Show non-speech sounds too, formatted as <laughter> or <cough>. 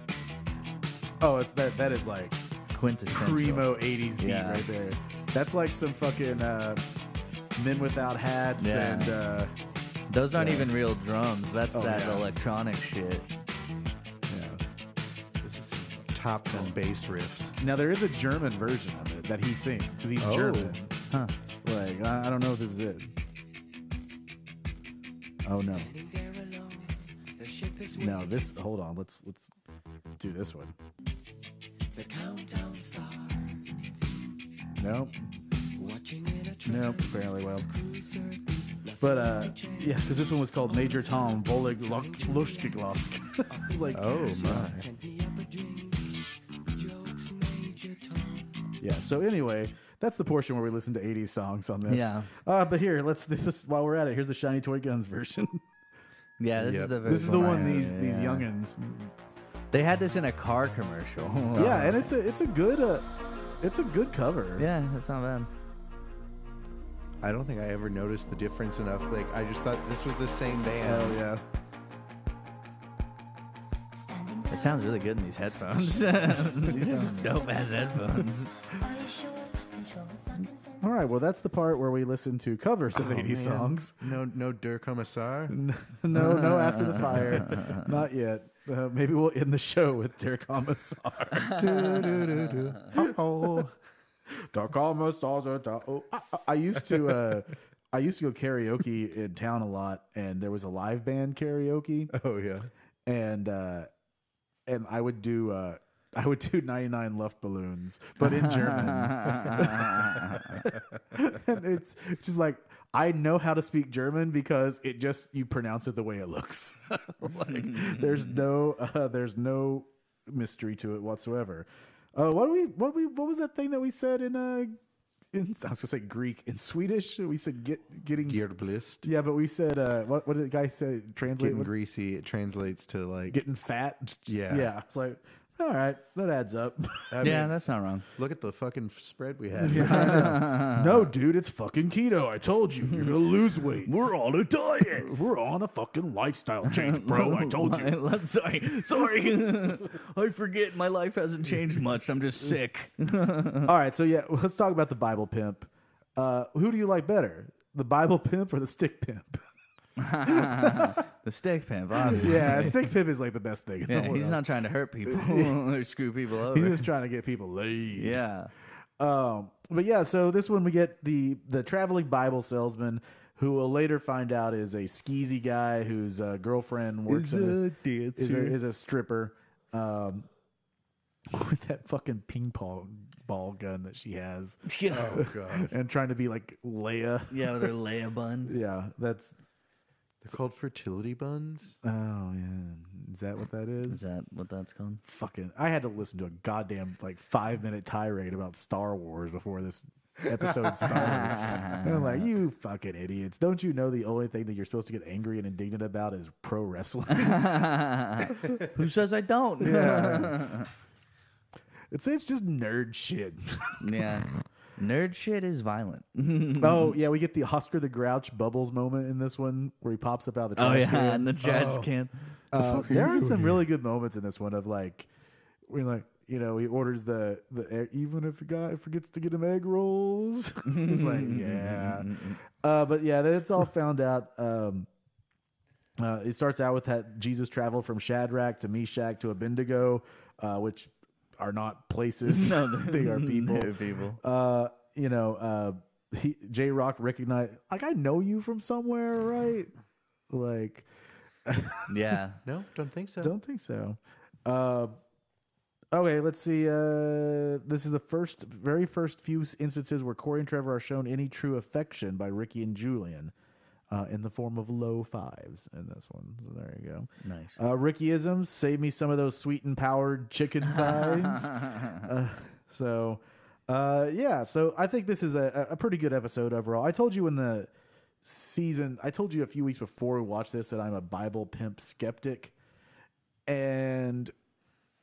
Oh, it's that. That is like Quintessential. primo '80s beat Yeah. right there. That's like some fucking uh, men without hats Yeah. and uh, Those aren't even real drums. That's Oh, that yeah. electronic shit. yeah. This is some top ten bass riffs. Now there is a German version of it that he sings because he's Oh. German. Huh. Like I, I don't know if this is it. Oh no, no this. Hold on, let's let's do this one. The countdown starts. Nope, Watching in a trance. nope, apparently well. Cruiser, nothing But left uh, to change. yeah, because this one was called Major Tom Volig Lushkiglosk. It's like Oh my. Send me up a drink. Jokes, Major Tom. <laughs> yeah. So anyway. That's the portion where we listen to 80s songs on this. Yeah. Uh, but here, let's this is while we're at it. Here's the Shiny Toy Guns version. <laughs> Yeah, this is Yep. the this is the version one I had, these these yeah. youngins They had this in a car commercial. <laughs> Yeah, and it's a it's a good uh, it's a good cover. <laughs> yeah, that's not bad. I don't think I ever noticed the difference enough. Like I just thought this was the same band. Hell yeah. Standing It back, sounds really good in these <laughs> headphones. these are dope ass <laughs> headphones. are you sure? Control is not convinced. All right, well that's the part where we listen to covers of 80 songs. <laughs> No no Der Kommissar. No, no, after the fire, not yet. Uh, maybe we'll end the show with Der Kommissar. Oh. Der Kommissar. da- oh. I, I- I used to uh, I used to go karaoke in town a lot, and there was a live band karaoke. oh yeah. and uh and I would do uh I would do 99 Luft balloons, but in German. <laughs> and it's just like I know how to speak German because it just you pronounce it the way it looks. <laughs> like there's no uh, there's no mystery to it whatsoever. Uh, what do we what we what was that thing that we said in uh in I was gonna say Greek in Swedish we said get getting Gearblist. yeah but we said uh what what did the guy say translate Getting what- greasy. It translates to like getting fat. Yeah. Yeah. It's like, All right, that adds up. <laughs> I yeah, mean, that's not wrong. look at the fucking spread we had. no, dude, it's fucking keto. I told you, you're gonna lose weight. We're on a diet. We're on a fucking <laughs> lifestyle change, bro. I told you. I'm sorry, sorry. <laughs> I forget. My life hasn't changed much. I'm just sick. All right, so yeah, <laughs> let's talk about the Bible pimp. Uh, who do you like better, the Bible pimp or the stick <laughs> pimp? The stick pimp. Obviously. Yeah, stick pimp is like the best thing. In the Yeah, world. he's not trying to hurt people <laughs> or screw people over. He's just trying to get people laid. yeah. Um, but yeah, so this one we get the the traveling Bible salesman who we'll later find out is a skeezy guy whose uh, girlfriend works in a- is a, is a stripper um, <laughs> with that fucking ping pong ball gun that she <laughs> has Oh god, and trying to be like Leia. Yeah, with her <laughs> Leia bun. Yeah, that's they're called fertility buns. oh yeah. Is that what that is? Is that what that's called? Fucking, I had to listen to a goddamn like five minute tirade about Star Wars before this episode started. and I'm like, you fucking idiots! Don't you know the only thing that you're supposed to get angry and indignant about is pro wrestling? <laughs> Who says I don't? it's it's just nerd shit. yeah. Nerd shit is violent. oh yeah, we get the Oscar the Grouch bubbles moment in this one where he pops up out of the trash can. Oh, and the jazz can. Uh, there are some really good moments in this one of like we're like you know he orders the the egg- even if a guy forgets to get him egg rolls <laughs> he's <laughs> like yeah uh, but yeah that's all found out um uh, it starts out with that Jesus traveled from Shadrach to Meshach to Abednego, uh, which are not places. <laughs> <laughs> No, they are people. They're people. Uh, you know, uh, he, J Rock recognized, like, I know you from somewhere, right? Like, Yeah. No, don't think so. don't think so. Uh, okay, let's see. Uh, this is the first, very first few instances where Corey and Trevor are shown any true affection by Ricky and Julian. Uh, in the form of low fives in this one. So there you go. Nice. Uh, Rickyisms, save me some of those sweet and powered chicken thighs. Uh, so, uh, yeah. So I think this is a, a pretty good episode overall. I told you in the season, I told you a few weeks before we watched this that I'm a Bible pimp skeptic, and